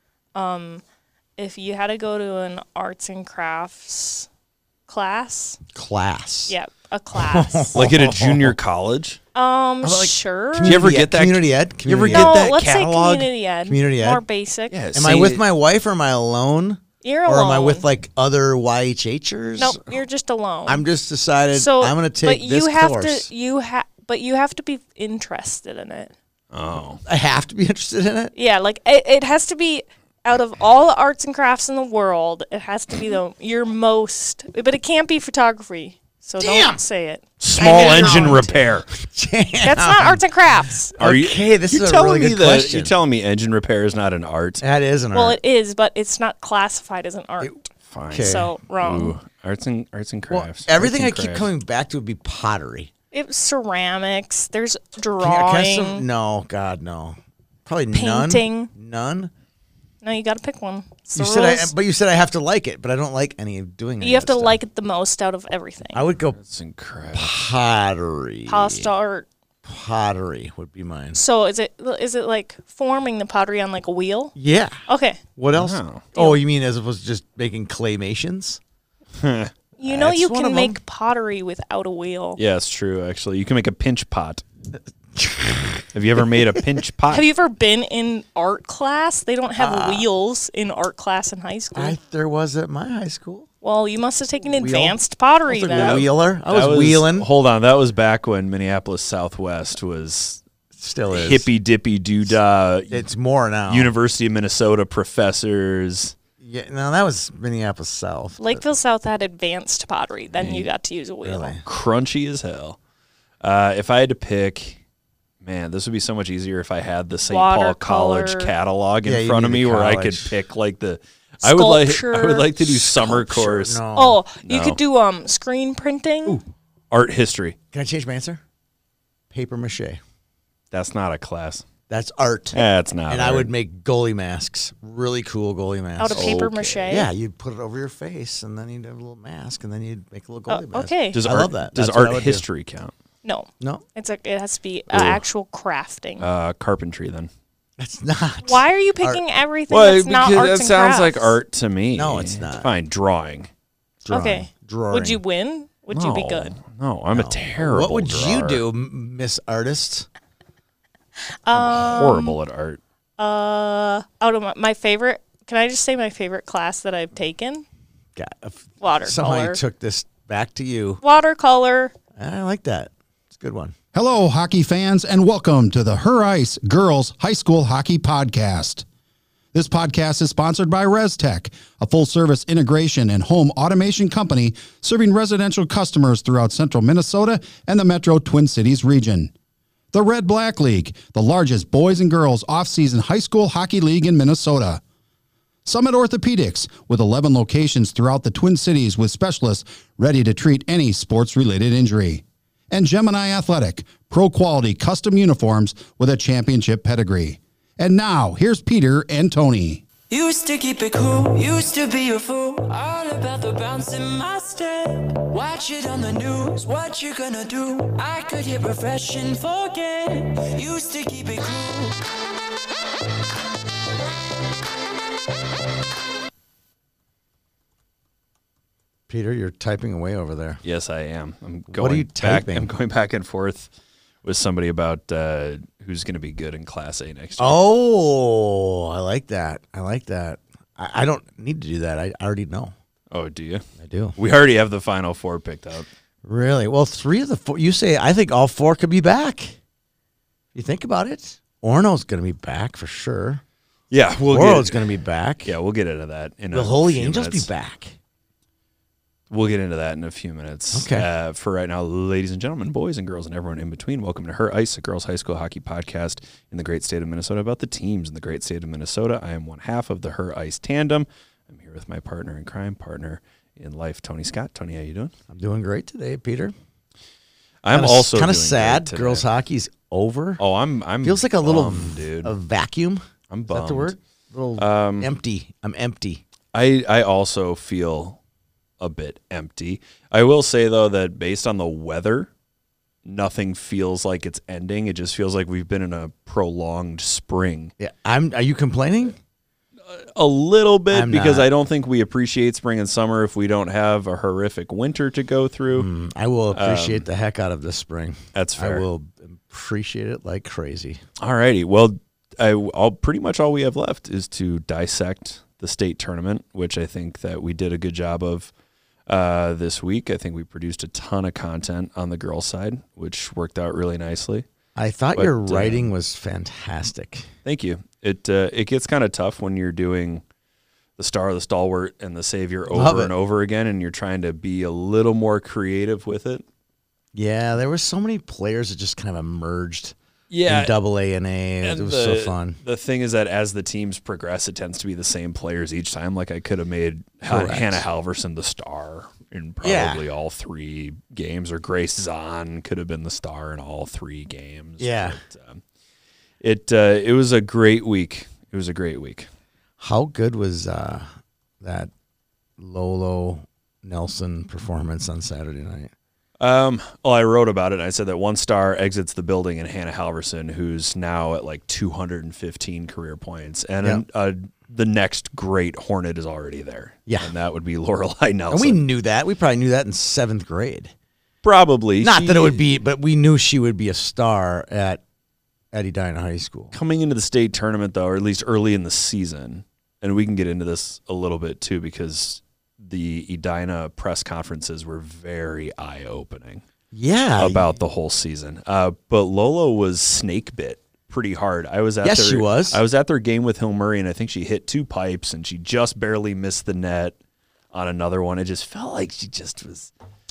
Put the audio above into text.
Um, if you had to go to an arts and crafts class, Class. yep, a class. Like at a junior college? um, like, sure. Do you Community ever get ed- that- community ed? you ever Community get ed. no, that let's catalog? say community ed. Community ed? More basic. Yeah, Am I see, with it- my wife or am I alone? You're Or alone. am I with like other YHHers? No, you're just alone. I'm just decided so I'm going to but take this you have course. To, you have, but you have to be interested in it. Oh. I have to be interested in it. Yeah, like it, it has to be out of all the arts and crafts in the world, it has to be the your most, but it can't be photography. So Damn. don't say it. Small engine repair. That's not arts and crafts. Are you okay, this You're is a really telling me good that- question. Eh, You're telling me engine repair is not an art? that is an Well, art. it is, but it's not classified as an art. Fine. Okay. So wrong. Ooh, arts and arts and Well, crafts. everything I Arts and keep crafts. coming back to would be pottery. It's ceramics. There's Can I- can I drawing. have some- no, God, no. Probably Painting. none. None. no, you got to pick one. It's You the said I, rules. but you said I have to like it, but I don't like any of doing. any you have of to that stuff. like it the most out of everything. I would go Arts and crafts. pottery. Pasta art. pottery would be mine. So is it is it like forming the pottery on like a wheel? Yeah. Okay. What else? Wow. Oh, you mean as opposed to just making claymations? You know That's you Uh, one can of 'em. make pottery without a wheel. Yeah, it's true. Actually, you can make a pinch pot. Have you ever made a pinch pot? Have you ever been in art class? They don't have Ah. wheels in art class in high school. I there was at my high school. well, you must have taken Wheel? advanced I pottery was a then. wheeler. I That was, wheeling. Hold on, that was back when Minneapolis Southwest was Still is hippy dippy doodah. It's more now. University of Minnesota professors. yeah, no, that was Minneapolis South. Lakeville South had advanced pottery. Then you got to use a wheel. Really? crunchy as hell. Uh, if I had to pick, man, this would be so much easier if I had the St. Paul College Watercolor. catalog in Yeah, you front of need me the where I could college. pick like the. I would like. I Sculpture. would like to do summer course No. Oh, you No. could do um screen printing. art history. Can I change my answer? Paper mache. That's not a class. That's art. That's not. and I art. would make goalie masks. Really cool goalie masks. Out of paper mache. Oh. Yeah, you'd put it over your face, and then you'd have a little mask, and then you'd make a little Oh, goalie mask. okay. Does I art, love that. Does That's what I art would do. history count? No. No, It's a, it has to be uh, actual crafting. Uh, carpentry then. that's not. Why are you picking everything that's not because arts that and sounds like crafts? art to me. No, it's not. Fine, drawing. Drawing. Okay. Drawing. Would you win? Would you be No, good? No, I'm a terrible. What would you drawer. do, m- Miss Artist? Horrible at Um, art. Uh, out of my, my favorite, can I just say my favorite class that I've taken? God, if uh, Somehow you Watercolor. took this back to you. Watercolor. I like that. It's a good one. Hello, hockey fans, and welcome to the Her Ice Girls High School Hockey Podcast. This podcast is sponsored by ResTech, a full service integration and home automation company serving residential customers throughout central Minnesota and the metro Twin Cities region. The Red Black League, the largest boys and girls off-season high school hockey league in Minnesota. Summit Orthopedics, with 11 locations throughout the Twin Cities with specialists ready to treat any sports related injury. And Gemini Athletic, pro quality custom uniforms with a championship pedigree. And now, here's Peter and Tony. Used to keep it cool, used to be a fool. All about the bounce in my step. Watch it on the news, what you gonna do? I could hit refresh and forget. Used to keep it cool. Peter, you're typing away over there. Yes, I am. I'm going What are you back, typing? I'm going back and forth with somebody about uh, who's going to be good in Class A next year. Oh, I like that. I like that. I, I don't need to do that. I, I already know. Oh, do you? I do. We already have the final four picked out. Really? Well, three of the four. You say I think all four could be back. You think about it. Orno's going to be back for sure. Yeah, we'll Orlo's get. going to be back. yeah, we'll get into that. In Will a Holy few Angels minutes. be back? We'll get into that in a few minutes. Okay. Uh, for right now, ladies and gentlemen, boys and girls, and everyone in between, welcome to Her Ice, a girls' high school hockey podcast in the great state of Minnesota about the teams in the great state of Minnesota. I am one half of the Her Ice tandem. I'm here with my partner in crime, partner in life, Tony Scott. Tony, how you doing? I'm doing great today, Peter. I'm Kinda- also kinda doing great sad. today. Girls hockey's over. Oh, I'm I'm Feels like a little bummed, v- dude. a vacuum. I'm Is that the bummed. Um, word? little empty. I'm empty. I I also feel a bit empty. I will say though that based on the weather, nothing feels like it's ending. It just feels like we've been in a prolonged spring. Yeah, I'm. Are you complaining? A little bit I'm because not. I don't think we appreciate spring and summer if we don't have a horrific winter to go through. I will appreciate the heck out of this spring. That's Um, fair. Mm. I will appreciate it like crazy. All righty. Well, I, all pretty much all we have left is to dissect the state tournament, which I think that we did a good job of uh, this week. I think we produced a ton of content on the girls' side, which worked out really nicely. I thought But, your uh, writing was fantastic. Thank you. It uh, it gets kind of tough when you're doing the star, the stalwart, and the savior Love over it. and over again, and you're trying to be a little more creative with it. Yeah, there were so many players that just kind of emerged Yeah, in double A and A. It And was the, so fun. The thing is that as the teams progress, it tends to be the same players each time. Like I could have made Ha- Correct. Hannah Halverson the star in Yeah. probably all three games, or Grace Zahn could have been the star in all three games. Yeah. But, um, it uh, it was a great week. It was a great week. How good was uh, that Lolo Nelson performance on Saturday night? Um, well, I wrote about it. And I said that one star exits the building, and Hannah Halverson, who's now at like 215 career points, and Yeah. uh, the next great Hornet is already there. Yeah. and that would be Lorelai And Nelson. we knew that. We probably knew that in seventh grade. probably Not She- that it would be, but we knew she would be a star at Edina High School. coming into the state tournament though, or at least early in the season. And we can get into this a little bit too because the Edina press conferences were very eye opening. Yeah. about the whole season. Uh, but Lolo was snake bit pretty hard. I was at Yes, their, she was. I was at their game with Hill Murray, and I think she hit two pipes, and she just barely missed the net on another one. It just felt like she just was